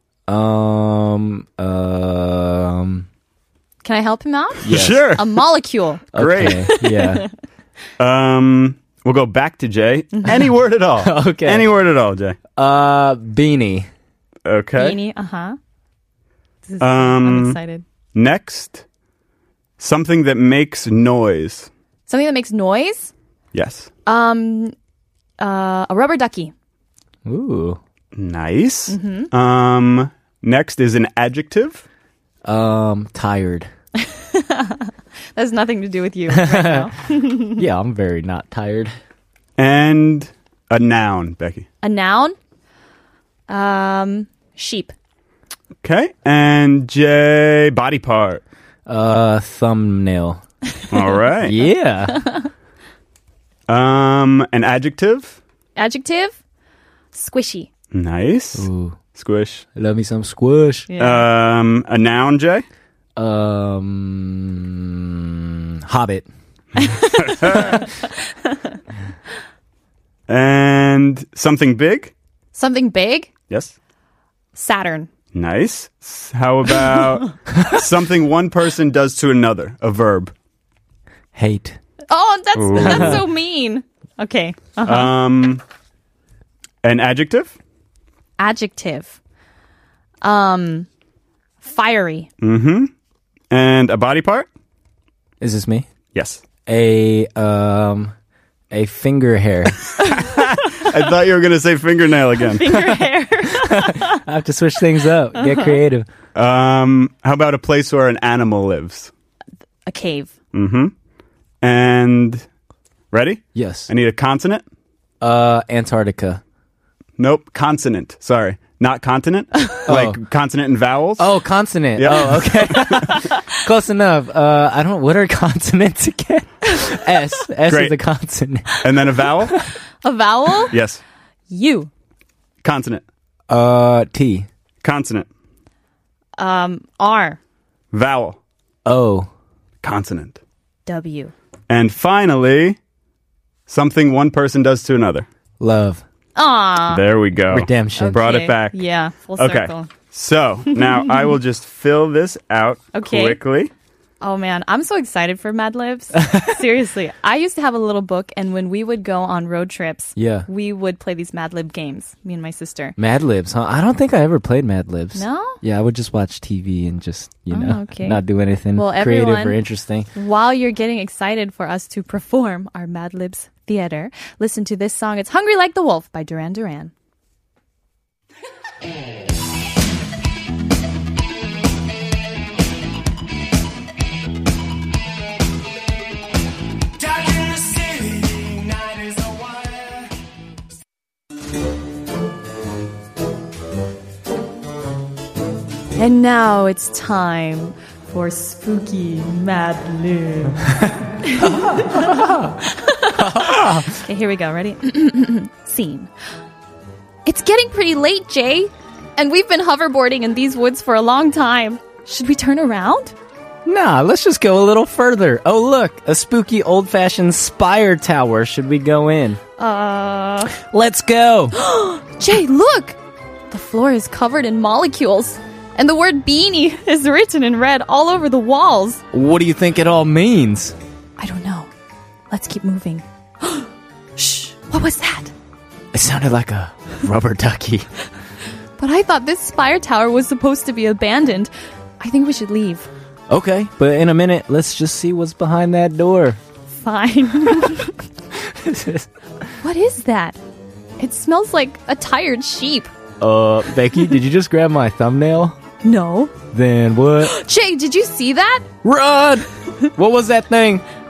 Um. Um. Can I help him out? Yes. Sure. A molecule. Okay. Great. yeah. Um, we'll go back to Jay. Mm-hmm. Any word at all. Okay. Any word at all, Jay. Uh. Beanie. Okay. Beanie. Uh huh. This is- I'm Um, excited. next, something that makes noise. Something that makes noise. Yes. Um, uh, a rubber ducky. Ooh. Nice. Mm-hmm. Um, next is an adjective. Um. Tired. That has nothing to do with you right now. Yeah, I'm very not tired. And a noun, Becky. A noun. Um, sheep. Okay. And Jay, body part. Uh. Thumbnail. All right. Yeah. Um, an adjective. Adjective. Squishy. Nice. Ooh. Squish. Love me some squish. Um, a noun, Jay. Um. Hobbit. And something big. Something big. Yes. Saturn. Nice. S- How about something one person does to another? A verb. Hate. Oh, that's that's so mean. Okay. Uh, Um, an adjective. adjective. Um, fiery. And a body part. Is this me? Yes. A um. A finger hair. I thought you were going to say fingernail again. Mm. Finger hair. I have to switch things up, get creative. Um, how about a place where an animal lives? A cave. And ready? Yes. I need a continent. Uh, Antarctica. Nope, consonant. Sorry, not continent. Like consonant and vowels. Oh, consonant. Yeah. Oh, okay. Close enough. Uh, I don't. What are consonants again? S. S Great. is a consonant. and then a vowel. A vowel? yes, U. consonant, Uh, T. consonant, Um, R. vowel, O. consonant, W. and finally, something one person does to another. Love. Aw. There we go. Redemption. Brought Okay. it back. Yeah, full Okay. circle. So now I will just fill this out Okay. quickly. Oh man, I'm so excited for Mad Libs. Seriously, I used to have a little book, and when we would go on road trips, Yeah. we would play these Mad Lib games, me and my sister. Mad Libs, huh? I don't think I ever played Mad Libs. No? Yeah, I would just watch TV and just, you Oh, know, okay. not do anything Well, creative everyone- or interesting. While you're getting excited for us to perform our Mad Libs theater, listen to this song. It's Hungry Like the Wolf by Duran Duran. And now it's time for spooky Mad Lib. okay, here we go. Ready? Scene. It's getting pretty late, Jay, and we've been hoverboarding in these woods for a long time. Should we turn around? Nah, let's just go a little further. Oh, look, a spooky old fashioned spire tower. Should we go in? Uh, Let's go. Jay, look! The floor is covered in molecules, and the word beanie is written in red all over the walls. what do you think it all means? I don't know. Let's keep moving. Shh! What was that? It sounded like a rubber ducky. But I thought this spire tower was supposed to be abandoned. I think we should leave. Okay, but in a minute, let's just see what's behind that door. Fine. what is that? It smells like a tired sheep. Uh, Becky, did you just grab my thumbnail? No. Then what? Jay, did you see that? Run! What was that thing?